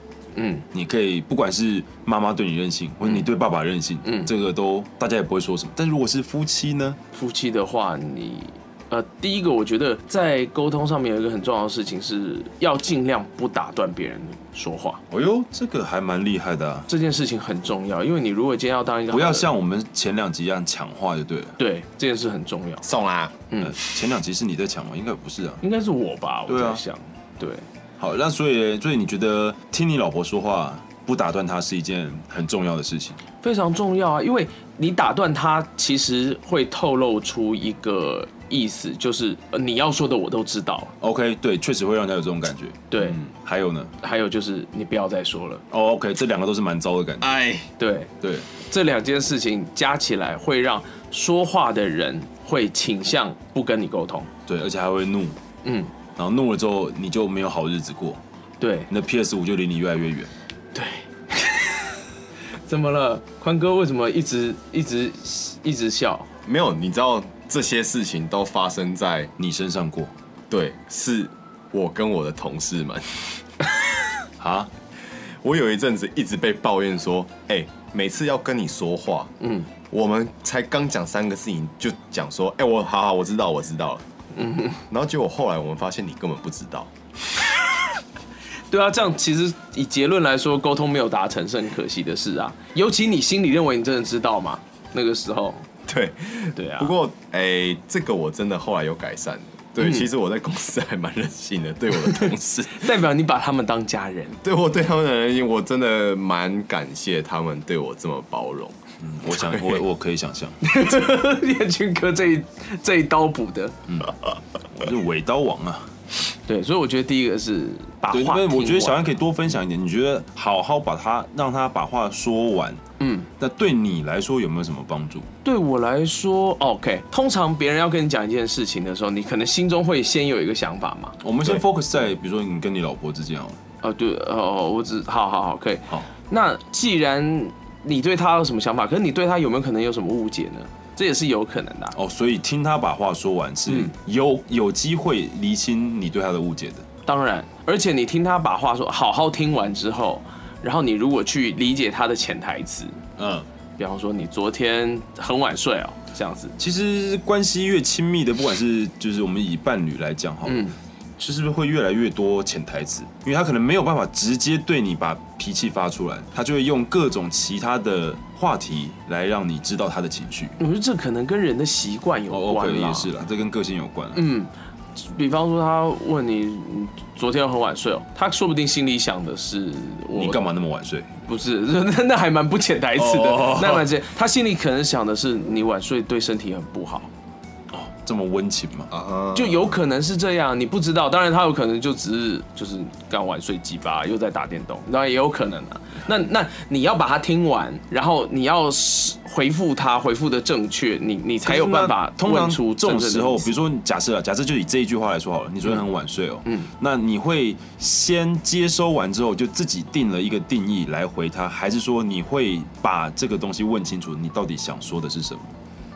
嗯，你可以不管是妈妈对你任性，或者你对爸爸任性，嗯这个都大家也不会说什么。但如果是夫妻呢？夫妻的话，你呃，第一个我觉得在沟通上面有一个很重要的事情是要尽量不打断别人说话，哎呦，这个还蛮厉害的、啊，这件事情很重要，因为你如果今天要当一个不要好的像我们前两集一样抢话就对了。对这件事很重要，送啦。嗯嗯，前两集是你在抢吗？应该不是啊。应该是我吧，我对在啊想，对,、好，那所以所以你觉得听你老婆说话不打断她是一件很重要的事情？非常重要啊，因为你打断他，其实会透露出一个。意思就是、呃你要说的我都知道了。 OK，对，确实会让他有这种感觉。对，嗯，还有呢？还有就是你不要再说了。哦，OK，这两个都是蛮糟的感觉。哎，对，对，这两件事情加起来会让说话的人会倾向不跟你沟通。对，而且还会怒，嗯，然后怒了之后你就没有好日子过，对你的 PS 五就离你越来越远。对。 怎么了，宽哥？为什么一直一直一直笑？没有，你知道这些事情都发生在你身上过对，是我跟我的同事们。 啊？我有一阵子一直被抱怨说，哎、每次要跟你说话，嗯，我们才刚讲三个事情，就讲说，哎、我好好，我知道，我知道了。嗯，然后结果后来我们发现你根本不知道，对啊，这样其实以结论来说，沟通没有达成是很可惜的事啊。尤其你心里认为你真的知道嘛，那个时候，对。对啊。不过，哎、这个我真的后来有改善。对，其实我在公司还蛮任性的，对我的同事，代表你把他们当家人， 对我对他们的任性，我真的蛮感谢他们对我这么包容。嗯我想，我我可以想象，彦军哥这一这一刀补的。我是尾刀王啊。对，所以我觉得第一个是把对，话那听我觉得小完安可以多分享一点，你觉得好好把他让他把话说完，嗯，那对你来说有没有什么帮助？对我来说，OK，通常别人要跟你讲一件事情的时候，你可能心中会先有一个想法嘛。我们先对 focus 在比如说你跟你老婆之间好了，啊，对，哦，我只好好好，可以。好，那既然你对他有什么想法，可是你对他有没有可能有什么误解呢？这也是有可能的啊、哦，所以听他把话说完是嗯有有机会厘清你对他的误解的。当然，而且你听他把话说好好听完之后，然后你如果去理解他的潜台词，嗯，比方说你昨天很晚睡哦，这样子，其实关系越亲密的，不管是就是我们以伴侣来讲哈，嗯，就是不是会越来越多潜台词？因为他可能没有办法直接对你把脾气发出来，他就会用各种其他的话题来让你知道他的情绪。我觉得这可能跟人的习惯有哦，可关能啦。也是啦，这跟个性有关啦。啊嗯，比方说他问你，你昨天很晚睡哦，他说不定心里想的是我你干？嘛那么晚睡？不是， 那那还蛮不潜台词的，哦那还蛮潜。他心里可能想的是你晚睡对身体很不好，哦，这么温情吗？啊，就有可能是这样，你不知道。当然，他有可能就只是就是刚晚睡鸡巴，又在打电动，当然也有可能啊。那那你要把它听完，然后你要是回复他，回复的正确，你你才有办法可是那通常问出这真种正的时候，意思比如说假设啊，假设就以这一句话来说好了，你昨天很晚睡哦，嗯嗯，那你会先接收完之后就自己定了一个定义来回他，还是说你会把这个东西问清楚，你到底想说的是什么？